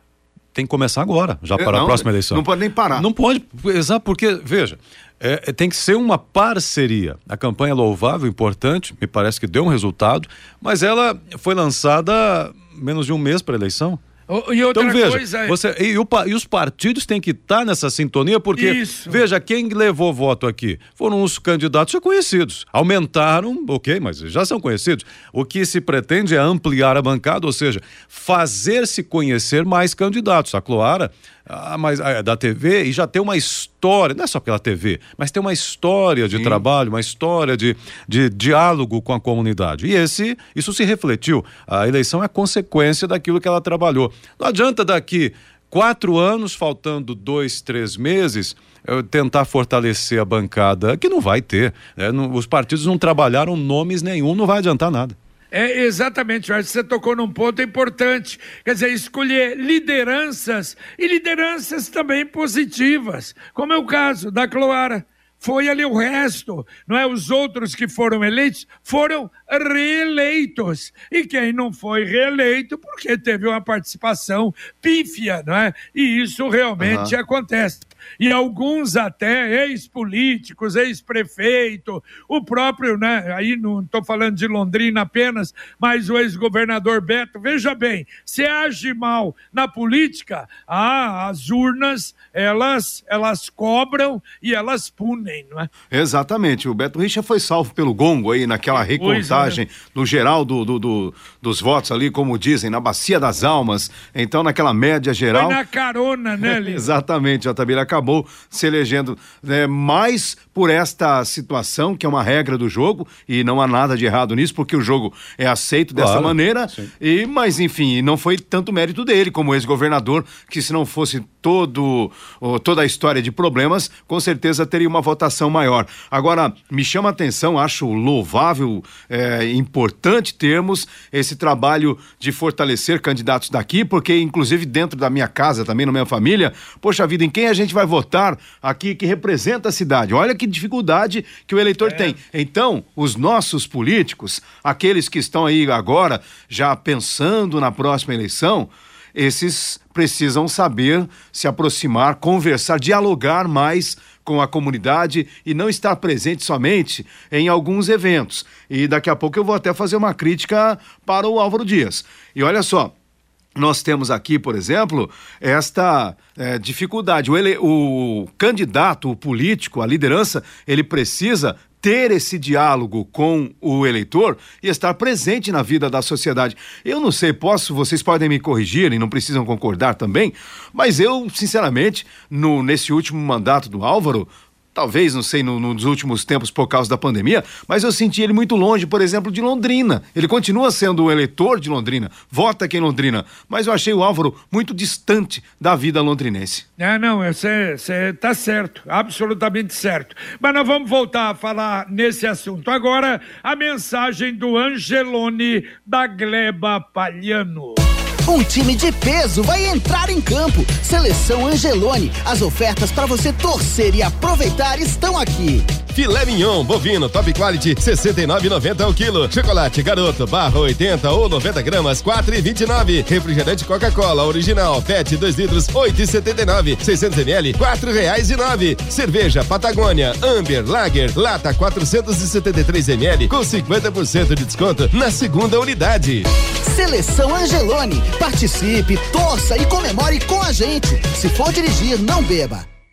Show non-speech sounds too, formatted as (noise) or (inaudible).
tem que começar agora, já para não, a próxima eleição. Não pode nem parar. Não pode, exato, porque, veja, é, tem que ser uma parceria. A campanha é louvável, importante, me parece que deu um resultado, mas ela foi lançada menos de um mês para a eleição. E outra então veja, coisa é... você, e, o, e, os partidos têm que estar tá nessa sintonia, porque, Isso. veja, quem levou voto aqui foram os candidatos já conhecidos. Aumentaram, ok, mas já são conhecidos. O que se pretende é ampliar a bancada, ou seja, fazer-se conhecer mais candidatos. A Cloara ah, mas, ah, da TV e já tem uma história, não é só pela TV, mas tem uma história de Sim. trabalho, uma história de, de diálogo com a comunidade. E esse, isso se refletiu. A eleição é consequência daquilo que ela trabalhou. Não adianta daqui quatro anos, faltando dois, três meses, tentar fortalecer a bancada, que não vai ter. Né? Os partidos não trabalharam nomes nenhum, não vai adiantar nada. É, exatamente, que você tocou num ponto importante. Quer dizer, escolher lideranças e lideranças também positivas, como é o caso da Cloara foi ali o resto, não é? Os outros que foram eleitos foram reeleitos. E quem não foi reeleito, porque teve uma participação pífia, não é? E isso realmente uhum. acontece e alguns até ex-políticos, ex-prefeito, o próprio, né? Aí não estou falando de Londrina apenas, mas o ex-governador Beto. Veja bem, se age mal na política, ah, as urnas elas elas cobram e elas punem, não é? Exatamente. O Beto Richa foi salvo pelo gongo aí naquela recontagem no geral do, do, do, dos votos ali, como dizem, na bacia das almas. Então, naquela média geral. Foi na carona, né, (laughs) Lili? Exatamente, Otabira acabou se elegendo né, mais por esta situação, que é uma regra do jogo, e não há nada de errado nisso, porque o jogo é aceito claro, dessa maneira. E, mas, enfim, não foi tanto mérito dele como ex-governador, que se não fosse todo, toda a história de problemas, com certeza teria uma votação maior. Agora, me chama a atenção, acho louvável, é, importante termos esse trabalho de fortalecer candidatos daqui, porque, inclusive, dentro da minha casa, também na minha família, poxa vida, em quem a gente vai votar aqui que representa a cidade? Olha que dificuldade que o eleitor é. tem. Então, os nossos políticos, aqueles que estão aí agora já pensando na próxima eleição, esses precisam saber se aproximar, conversar, dialogar mais com a comunidade e não estar presente somente em alguns eventos. E daqui a pouco eu vou até fazer uma crítica para o Álvaro Dias. E olha só, nós temos aqui, por exemplo, esta é, dificuldade. O, ele, o candidato, o político, a liderança, ele precisa ter esse diálogo com o eleitor e estar presente na vida da sociedade. Eu não sei, posso, vocês podem me corrigir e não precisam concordar também, mas eu, sinceramente, no, nesse último mandato do Álvaro, talvez, não sei, no, nos últimos tempos por causa da pandemia, mas eu senti ele muito longe, por exemplo, de Londrina. Ele continua sendo o eleitor de Londrina, vota aqui em Londrina, mas eu achei o Álvaro muito distante da vida londrinense. É, não, você está certo, absolutamente certo. Mas nós vamos voltar a falar nesse assunto. Agora, a mensagem do Angelone da Gleba Palhano. Um time de peso vai entrar em campo. Seleção Angelone. As ofertas para você torcer e aproveitar estão aqui. Filé mignon bovino top quality 69,90 o quilo. Chocolate garoto barra 80 ou 90 gramas 4,29. Refrigerante Coca-Cola original PET 2 litros 8,79. 600 ml 4 reais e 9. Cerveja Patagônia Amber Lager lata 473 ml com 50% de desconto na segunda unidade. Seleção Angelone. Participe, torça e comemore com a gente. Se for dirigir, não beba.